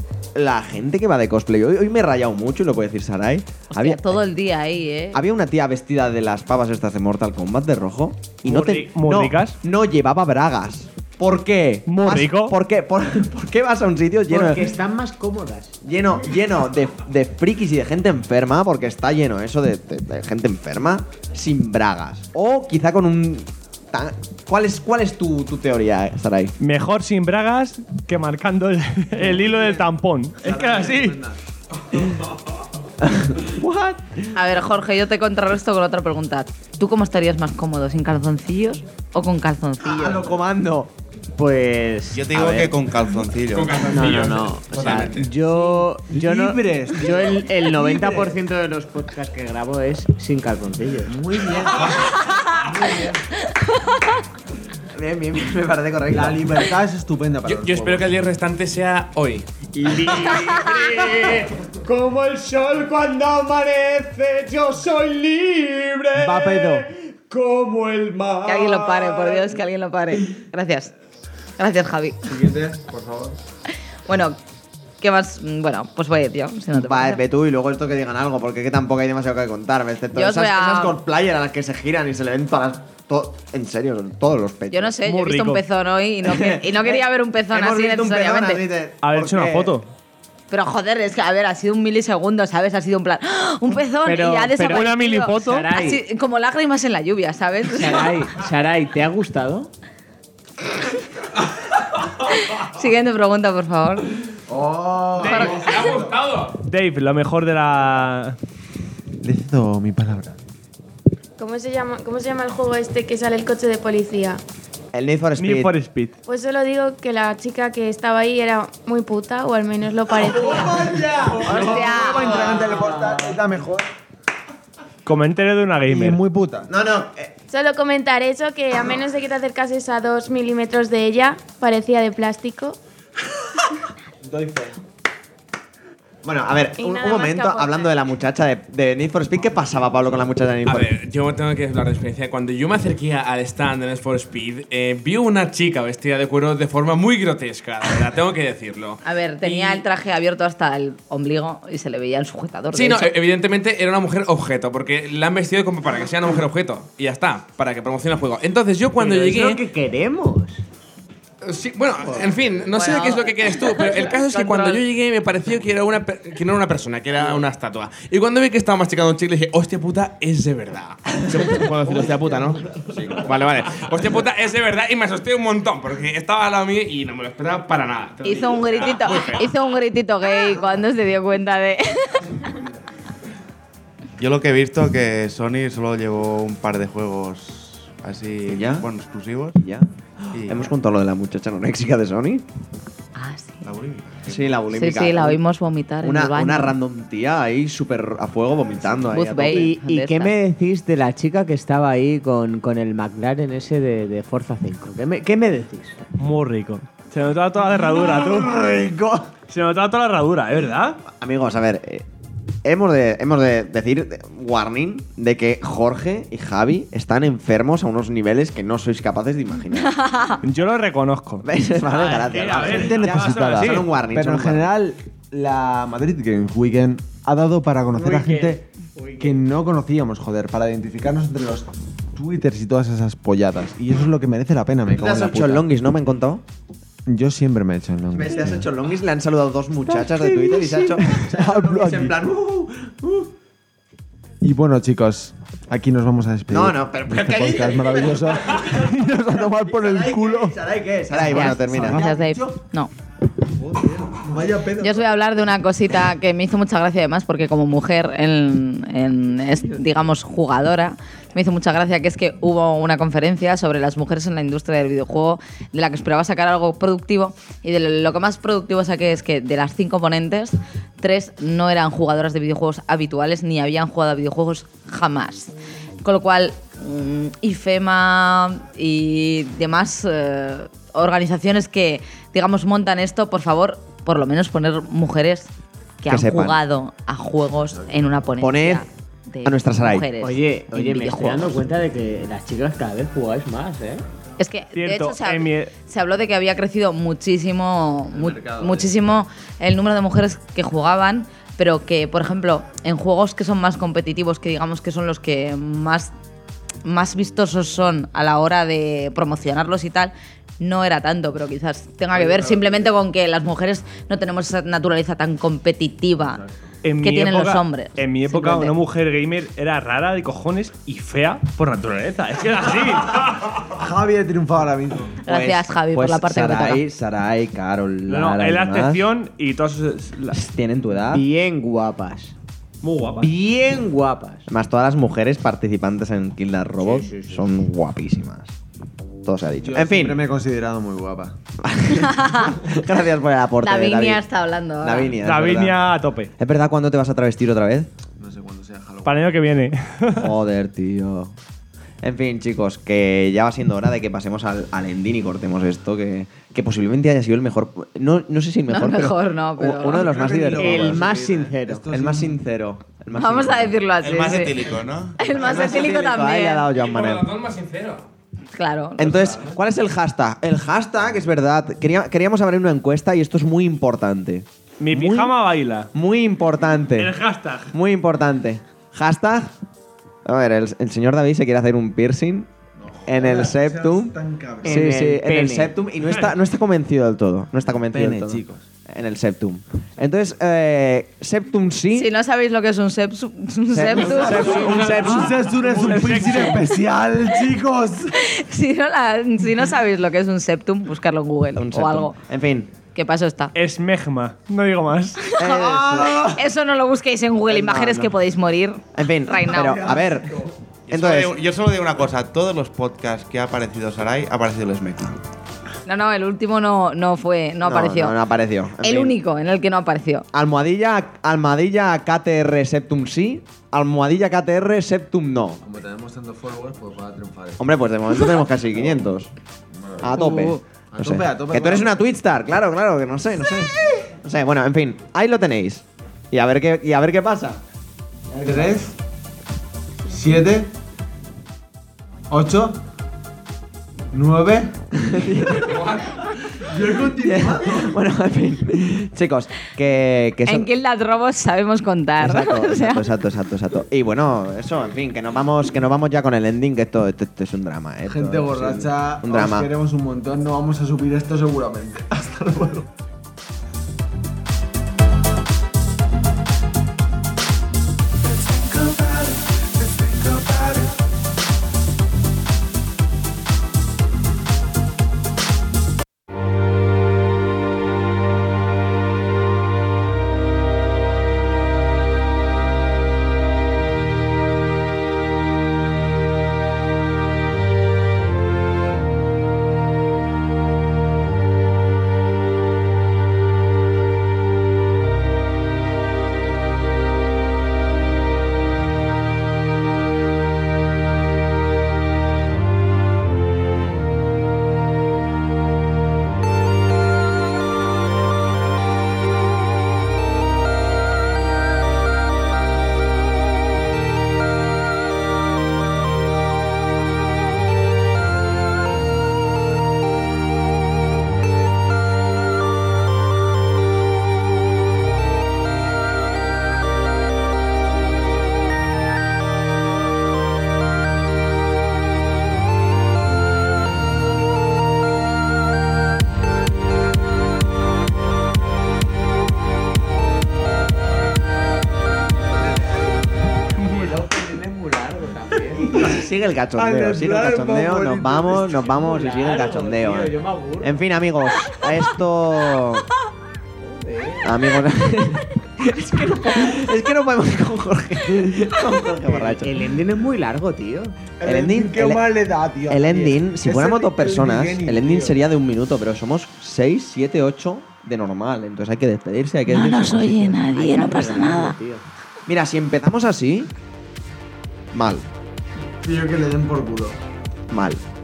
la gente que va de cosplay, hoy, hoy me he rayado mucho, y lo puede decir Sarai. Había, Todo el día ahí, ¿eh? había una tía vestida de las pavas estas de Mortal Kombat de rojo y no te. Muy no, ricas. No llevaba bragas. ¿Por qué? Muy Vas- rico. ¿Por qué? ¿Por, por qué vas a un sitio lleno de Porque están más cómodas. lleno, lleno de, de frikis y de gente enferma, porque está lleno eso de, de- de gente enferma, sin bragas. O quizá con un... tan- ¿Cuál es, cuál es tu, tu teoría, Sarai? Mejor sin bragas que marcando el, el hilo del tampón. Es que era así. ¿What? A ver, Jorge, yo te contrarresto con otra pregunta. ¿Tú cómo estarías más cómodo, sin calzoncillos o con calzoncillos? lo comando. Pues... Yo te digo a ver. que con calzoncillo. Con No, calzoncillos. no. O sea, Totalmente. Yo, yo no- Libres, yo el, el 90% de los podcasts que grabo es sin calzoncillos. muy bien. Bien, bien, bien, me parece correcto. La libertad es estupenda para Yo, los yo espero que juegos. el día restante sea hoy. Libre, como el sol cuando amanece, yo soy libre. Va pedo. Como el mar. Que alguien lo pare, por Dios, que alguien lo pare. Gracias. Gracias, Javi. Siguiente, por favor. Bueno, ¿qué más? Mm, Bueno, pues voy a ir yo, si no te Va, parece. ve tú y luego esto que digan algo, porque que tampoco hay demasiado que contarme, excepto Yo os esas, voy a- esas cosplayers a las que se giran y se le ven todas las... to- en serio, son todos los pechos. Yo no sé, yo he Muy visto un rico. pezón hoy y no, que- y no quería ver un pezón Hemos así visto un pezón necesariamente. así de- A ver, ¿por hecho una qué? foto. Pero joder, es que a ver, ha sido un milisegundo, ¿sabes? Ha sido un plan, ¡Ah! un pezón Pero- y ha pero- desaparecido. Una milifoto. Sarai. Así, como lágrimas en la lluvia, ¿sabes? O sea, Sarai, Sarai, ¿te ha gustado? Siguiente pregunta, por favor. Oh. ¿Te ha gustado? Dave, lo mejor de la. Le cedo mi palabra. ¿Cómo se, llama, ¿Cómo se llama el juego este que sale el coche de policía? El Need for Speed. Need for Speed. Pues solo digo que la chica que estaba ahí era muy puta, o al menos lo parecía. Hostia. es la mejor. Comentario de una Y gamer. muy puta. No, no, eh, Solo comentar eso, que a menos de que te acercases a dos milímetros de ella, parecía de plástico. Bueno, a ver, Y un, nada un más momento, que aportar. hablando de la muchacha de, de Need for Speed, ¿qué pasaba, Pablo, con la muchacha de Need A for Speed? ver, yo tengo que hablar de experiencia. Cuando yo me acerqué al stand de Need for Speed, eh, vi una chica vestida de cuero de forma muy grotesca, la verdad, tengo que decirlo. A ver, tenía Y- el traje abierto hasta el ombligo y se le veía el sujetador. Sí, de no, hecho. e- evidentemente era una mujer objeto, porque la han vestido como para que sea una mujer objeto. Y ya está, para que promocione el juego. Entonces yo cuando Pero llegué... Es lo que queremos. Sí, bueno, en fin, no sé Bueno. qué es lo que quieres tú, pero el caso es que cuando yo llegué me pareció que era una, per- que no era una persona, que era una estatua. Y cuando vi que estaba masticando un chicle dije, hostia puta, es de verdad. Se me- puedo decir hostia puta, ¿no? Sí, vale, vale. Hostia puta, es de verdad y me asusté un montón porque estaba al lado mío y no me lo esperaba para nada. Te lo Hizo digo. un gritito, Ah, muy feo. hizo un gritito gay cuando se dio cuenta de. Yo lo que he visto que Sony solo llevó un par de juegos así, ¿Y ya? bueno, exclusivos. Ya. Y ¿Hemos contado lo de la muchacha anoréxica de Sony? Ah, sí. la bulímica. Sí, la Sí, bulímica. sí, la oímos vomitar en Una, el baño. una random tía ahí súper a fuego vomitando ahí. Booth a Bay. tope. ¿Y, y de qué estas. me decís de la chica que estaba ahí con, con el McLaren ese de, de Forza 5? ¿Qué me, qué me decís? Muy rico. Se notaba toda la herradura, tú. Se notaba toda la herradura, ¿es verdad? Amigos, a ver, eh, hemos, de, hemos de decir, eh, warning, de que Jorge y Javi están enfermos a unos niveles que no sois capaces de imaginar. Yo lo reconozco. ¿Veis? Vale, gracias. tío, a vale. ver, Gente ya va a ser necesitada. así. Son un warning. Pero son en un warning. general, la Madrid Games Weekend ha dado para conocer a gente que no conocíamos, joder, para identificarnos entre los twitters y todas esas polladas. Y eso es lo que merece la pena, me ¿Te cago en has la hecho puta. longis, no me han contado? Yo siempre me he hecho el long. ¿Ves? Te has hecho longis, le han saludado dos muchachas de Twitter y se ha hecho, se ha hecho Hablo longis en aquí. plan. "Uh, uh". Y bueno, chicos, Aquí nos vamos a despedir. No, no, pero- pero Este ¿qué podcast dices? maravilloso. y nos a tomar por el culo. Sarai, ¿qué? Sarai, bueno, termina. Gracias, Dave. No. Vaya pedo. Yo os voy a hablar de una cosita que me hizo mucha gracia además, porque como mujer, en, en- es, digamos, jugadora, me hizo mucha gracia que es que hubo una conferencia sobre las mujeres en la industria del videojuego, de la que esperaba sacar algo productivo, y de lo, lo que más productivo saqué es que de las cinco ponentes, tres no eran jugadoras de videojuegos habituales ni habían jugado a videojuegos jamás. Con lo cual, mm, IFEMA y demás eh, organizaciones que, digamos, montan esto, por favor, por lo menos poner mujeres que, Que han sepan. jugado a juegos en una ponencia. Poned de a nuestra Sarai. mujeres Oye, en oye, me estoy videojuegos. dando cuenta de que las chicas cada vez jugáis más, ¿eh? Es que, de Cierto, hecho, se, hab- Emi- eh. se habló de que había crecido muchísimo, mu- muchísimo el número de mujeres que jugaban, pero que, por ejemplo, en juegos que son más competitivos, que digamos que son los que más, más vistosos son a la hora de promocionarlos y tal, no era tanto, pero quizás tenga que ver simplemente con que las mujeres no tenemos esa naturaleza tan competitiva En que mi tienen los época- hombres. En mi época, Simplemente. una mujer gamer era rara de cojones y fea por naturaleza. Es que era así. Javi ha triunfado ahora mismo. Gracias, Pues, Javi, por la parte que te toca. Pues Sarai, Sarai, Carol, No, no, Lara es y la demás, excepción y todas sus- las- Tienen tu edad. Bien guapas. Muy guapas. Bien guapas. Más todas las mujeres participantes en Kill the Robots Sí, sí, sí. son guapísimas. Todo se ha dicho. en Siempre fin, me he considerado muy guapa. gracias por el aporte. Davinia David. está hablando ahora. Davinia. es verdad. Davinia a tope. ¿Es verdad cuándo te vas a travestir otra vez? No sé cuándo sea Halloween. Para el año que viene. Joder, tío. En fin, chicos, que ya va siendo hora de que pasemos al, al ending y cortemos esto, que, que posiblemente haya sido el mejor. No, no sé si el No, mejor. pero mejor no, pero- u- Uno de los Creo más que ni lo divertidos. El vamos a más subir, ¿eh? sincero. Esto El sí. más sincero. el más Vamos a sincero. decirlo así. Ah, El más sí. etílico, ¿no? El más etílico Ahí le ha también. dado Joan Por Manel. lo tanto, el más sincero. Claro. Entonces, ¿cuál es el hashtag? El hashtag, es verdad, quería- queríamos abrir una encuesta y esto es muy importante. Mi Muy- pijama baila. Muy El importante. hashtag. Muy importante. Hashtag. A ver, el, el señor David se quiere hacer un piercing en el septum. Sí, En sí, el en el pene. septum. Y no está, no está convencido del todo. No está convencido Pene, del todo. chicos. En el septum. Entonces, eh, septum sí. Si no sabéis lo que es un sepsu, un septus, Un septum. Sesur es un piercing especial, chicos. si, no la- si no sabéis lo que es un septum, buscarlo en Google Un o septum. algo. En fin. ¿Qué paso está? Es megma. No digo más. Eso no lo busquéis en Google, Eh, No, imágenes no. que podéis morir. En fin. Right now. Pero, a ver. Yo solo Entonces, digo- Yo solo digo una cosa, todos los podcasts que ha aparecido Sarai, ha aparecido el Smegma. No, no, el último no, no fue, no, apareció. No, no apareció. En el fin. único en el que no apareció. Almohadilla, almohadilla KTR Septum sí, almohadilla KTR Septum no. Como tenemos tantos followers, pues va a triunfar. Hombre, pues de momento tenemos casi 500. A tope. Uh. A No sé. tope, a tope, que tú eres vamos. una Twitstar, claro, claro, que no sé, no sé. No sé, bueno, en fin, ahí lo tenéis. Y a ver qué, y a ver qué pasa. 3, 7, 8, 9. bueno, en fin. Chicos, que, que eso- En Kill That Robots sabemos contar. Exacto, O sea, exacto, exacto, exacto, exacto. Y bueno, eso, en fin, que nos vamos, que nos vamos ya con el ending, que esto, esto- esto es un drama, eh. Esto Gente es un- borracha, un drama. os queremos un montón, no vamos a subir esto seguramente. Hasta luego. sigue el cachondeo, sigue el cachondeo, nos vamos, nos vamos y sigue el cachondeo. tío, eh. yo me aburro. En fin, amigos, esto... Amigos... Es que, no, es que no podemos con Jorge. Con Jorge borracho. El ending es muy largo, tío. El ending, Qué el- mal le da, tío. El ending, si Es fuéramos el- dos el personas, beginning, el ending tío. sería de un minuto, pero somos 6, 7, 8 de normal. Entonces hay que despedirse, hay que No decir nos sus oye cositas. nadie, no pasa nada. Mira, si empezamos así, mal, Tío, que le den por culo. mal.